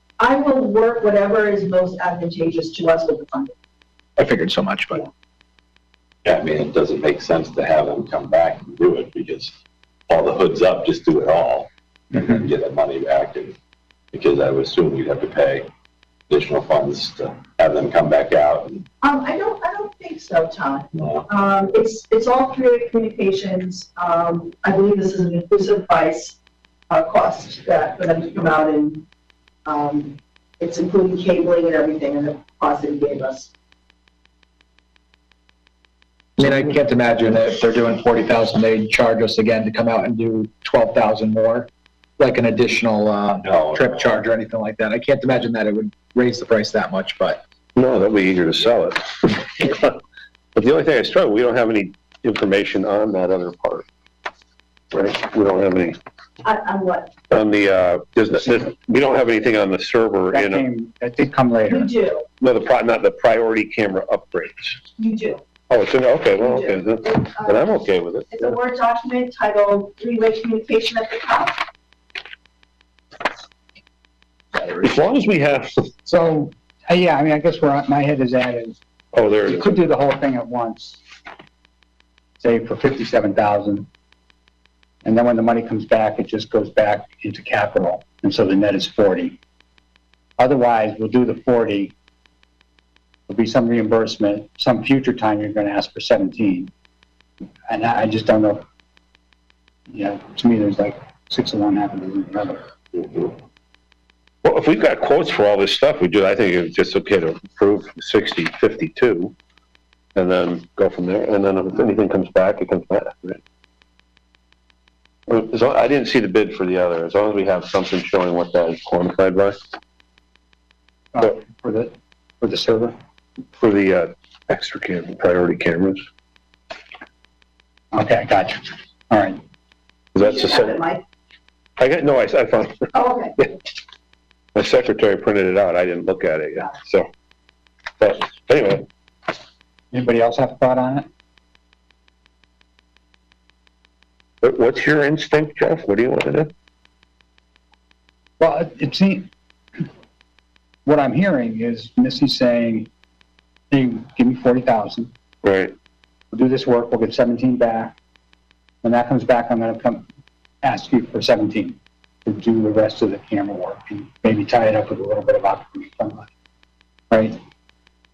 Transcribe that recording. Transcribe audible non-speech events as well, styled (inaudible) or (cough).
I will work whatever is most advantageous to us with the funding. I figured so much, but Yeah, I mean, it doesn't make sense to have them come back and do it because all the hood's up, just do it all and then get that money back and because I would assume you'd have to pay additional funds to have them come back out and, Um, I don't, I don't think so, Todd. uh, Um, it's, it's all through communications. Um, I believe this is an inclusive price, uh, cost that for them to come out and, um, it's including cabling and everything and the cost that he gave us. I mean, I can't imagine that if they're doing forty thousand, they'd charge us again to come out and do twelve thousand more, like an additional, uh, no, trip charge or anything like that. I can't imagine that it would raise the price that much, but No, that'd be easier to sell it. (laughs) But the only thing I struggle, we don't have any information on that other part. Right? We don't have any, I, I'm Uh, what, on the, uh, there's, there's- we don't have anything on the server that in, a- came, that did come you later. do, no, the pri, not the priority camera upgrades. you do. Oh, it's in, okay, well, okay, then Uh, then I'm okay with it. It's a yeah. Word document titled three-way communication at the top. As long as we have, So, uh, yeah, I mean, I guess where my head is at is, oh, there you it could is. do the whole thing at once, say for fifty-seven thousand. And then when the money comes back, it just goes back into capital, and so the net is forty. Otherwise, we'll do the forty. There'll be some reimbursement, some future time you're gonna ask for seventeen. And I, I just don't know, you know, to me, there's like six of one, half of the other. Mhm. Well, if we've got quotes for all this stuff we do, I think it's just okay to approve sixty, fifty-two, and then go from there, and then if anything comes back, it comes back, right? Well, So I didn't see the bid for the other, as long as we have something showing what that is quantified by, Uh, For the, for the server. for the, uh, extra cam, priority cameras, Okay, I got you. All right. 'Cause that's the You have it, same, Mike. I got, no, I, I found, Oh, okay. My secretary printed it out, I didn't look at it yet, so. But anyway, Anybody else have a thought on it? what- what's your instinct, Jeff? What do you want to do? Well, it- it seems, what I'm hearing is Missy saying, hey, give me forty thousand, Right, we'll do this work, we'll get seventeen back. When that comes back, I'm gonna come, ask you for seventeen to do the rest of the camera work and maybe tie it up with a little bit of operating fund money. Right?